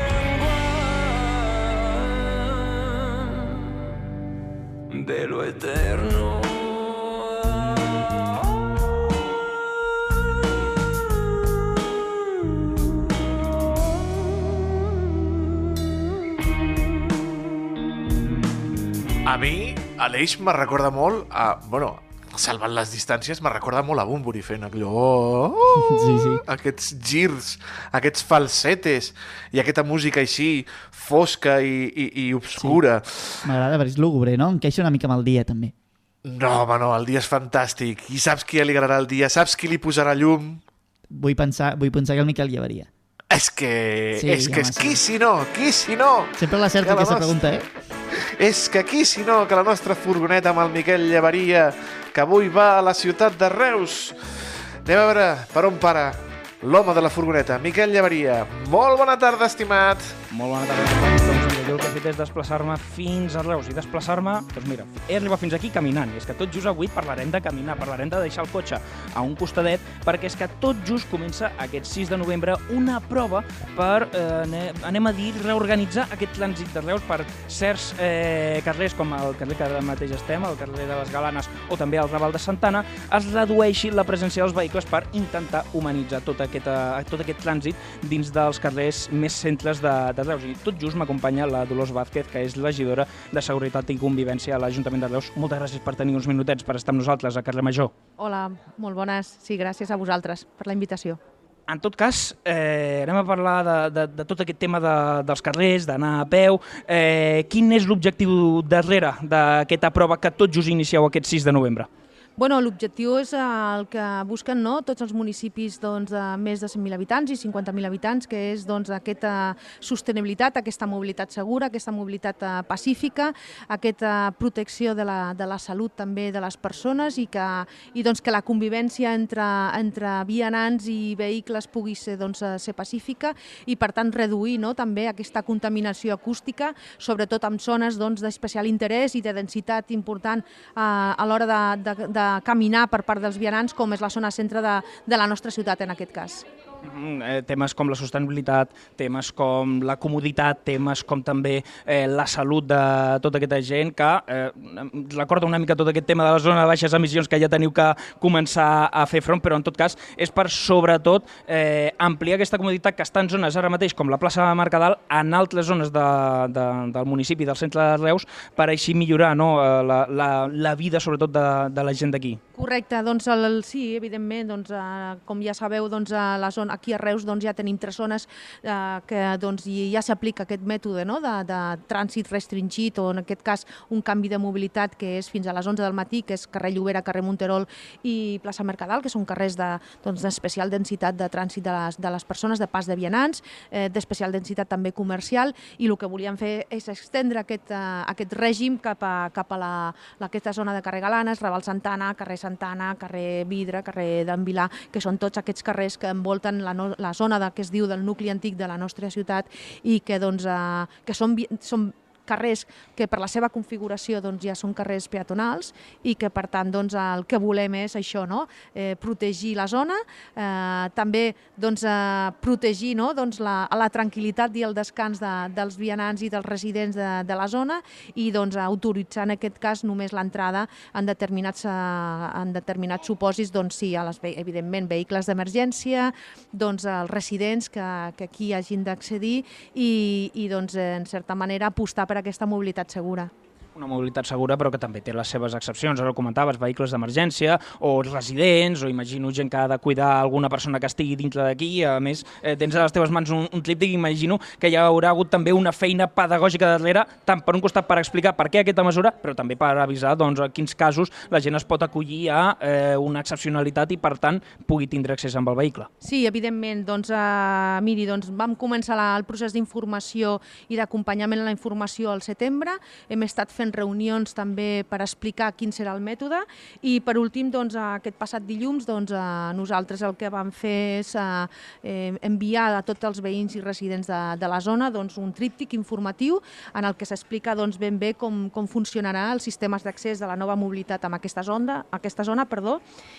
De lo eterno. A mi, Aleix me recorda molt a... Bueno, salvant les distàncies, me recorda molt a Bumburi fent allò... Oh, Sí, sí. Aquests girs, aquests falsetes i aquesta música així fosca i, i, i obscura. M'agrada perquè és lúgubre, no? Encaixa una mica amb el dia, també. No, home, no, el dia és fantàstic. I saps qui li agradarà el dia? Saps qui li posarà llum? Vull pensar, vull pensar que el Miquel llevaria. És que... Sí, és que home, és sí. qui si no? Qui si no? Sempre la aquesta nostra- pregunta, eh? És que aquí, si no, que la nostra furgoneta amb el Miquel Llevaria, que avui va a la ciutat de Reus. Anem a veure per on para l'home de la furgoneta, Miquel Llevaria. Molt bona tarda, estimat. Molt bona tarda. Jo el que he fet és desplaçar-me fins a Reus i desplaçar-me, doncs mira, he arribat fins aquí caminant. I és que tot just avui parlarem de caminar, parlarem de deixar el cotxe a un costadet, perquè és que tot just comença aquest 6 de novembre una prova per, eh, ane- anem a dir, reorganitzar aquest trànsit de Reus per certs eh, carrers, com el carrer que ara mateix estem, el carrer de les Galanes o també el Raval de Santana, es redueixi la presència dels vehicles per intentar humanitzar tot aquest, eh, tot aquest trànsit dins dels carrers més centres de, de Reus. I tot just m'acompanya la Dolors Vázquez, que és regidora de Seguretat i Convivència a l'Ajuntament de Reus. Moltes gràcies per tenir uns minutets per estar amb nosaltres a Carrer Major. Hola, molt bones. Sí, gràcies a vosaltres per la invitació. En tot cas, eh, anem a parlar de, de, de tot aquest tema de, dels carrers, d'anar a peu. Eh, quin és l'objectiu darrere d'aquesta prova que tot just inicieu aquest 6 de novembre? Bueno, l'objectiu és eh, el que busquen no? tots els municipis doncs, de més de 100.000 habitants i 50.000 habitants, que és doncs, aquesta sostenibilitat, aquesta mobilitat segura, aquesta mobilitat eh, pacífica, aquesta protecció de la, de la salut també de les persones i que, i, doncs, que la convivència entre, entre vianants i vehicles pugui ser, doncs, eh, ser pacífica i, per tant, reduir no? també aquesta contaminació acústica, sobretot en zones doncs, d'especial interès i de densitat important eh, a l'hora de, de, de caminar per part dels vianants, com és la zona centre de, de la nostra ciutat en aquest cas. Mm, eh, temes com la sostenibilitat, temes com la comoditat, temes com també eh, la salut de tota aquesta gent que eh, recorda una mica tot aquest tema de la zona de baixes emissions que ja teniu que començar a fer front, però en tot cas és per sobretot eh, ampliar aquesta comoditat que està en zones ara mateix com la plaça de Mercadal en altres zones de, de, del municipi, del centre de Reus, per així millorar no, eh, la, la, la vida sobretot de, de la gent d'aquí. Correcte, doncs el, sí, evidentment, doncs, eh, com ja sabeu, doncs, a la zona, aquí a Reus doncs, ja tenim tres zones eh, que doncs, ja s'aplica aquest mètode no? de, de trànsit restringit o en aquest cas un canvi de mobilitat que és fins a les 11 del matí, que és carrer Llobera, carrer Monterol i plaça Mercadal, que són carrers d'especial de, doncs, densitat de trànsit de les, de les persones, de pas de vianants, eh, d'especial densitat també comercial i el que volíem fer és extendre aquest, eh, aquest règim cap a, cap a la, la, aquesta zona de carrer Galanes, Raval Santana, carrer Santana, carrer Vidre, carrer d'en Vilà, que són tots aquests carrers que envolten la, no, la zona de, que es diu del nucli antic de la nostra ciutat i que, doncs, eh, que són, són carrers que per la seva configuració doncs, ja són carrers peatonals i que per tant doncs, el que volem és això, no? eh, protegir la zona, eh, també doncs, eh, protegir no? doncs, la, la tranquil·litat i el descans de, dels vianants i dels residents de, de la zona i doncs, autoritzar en aquest cas només l'entrada en, determinats, eh, en determinats supòsits, doncs sí, a les, evidentment, vehicles d'emergència, doncs els residents que, que aquí hagin d'accedir i, i doncs, en certa manera apostar per aquesta mobilitat segura. Una mobilitat segura però que també té les seves excepcions, ara ho comentaves, vehicles d'emergència o residents o imagino gent que ha de cuidar alguna persona que estigui dintre d'aquí. I a més eh, tens a les teves mans un, un tríptic imagino que hi haurà hagut també una feina pedagògica darrere tant per un costat per explicar per què aquesta mesura però també per avisar doncs, a quins casos la gent es pot acollir a eh, una excepcionalitat i per tant pugui tindre accés amb el vehicle. Sí, evidentment, doncs, eh, miri, doncs vam començar la, el procés d'informació i d'acompanyament a la informació al setembre, hem estat fent reunions també per explicar quin serà el mètode i per últim, doncs, aquest passat dilluns, doncs, eh, nosaltres el que vam fer és eh, enviar a tots els veïns i residents de, de la zona doncs, un tríptic informatiu en el que s'explica doncs, ben bé com, com funcionarà els sistemes d'accés de la nova mobilitat en aquesta zona, aquesta zona perdó,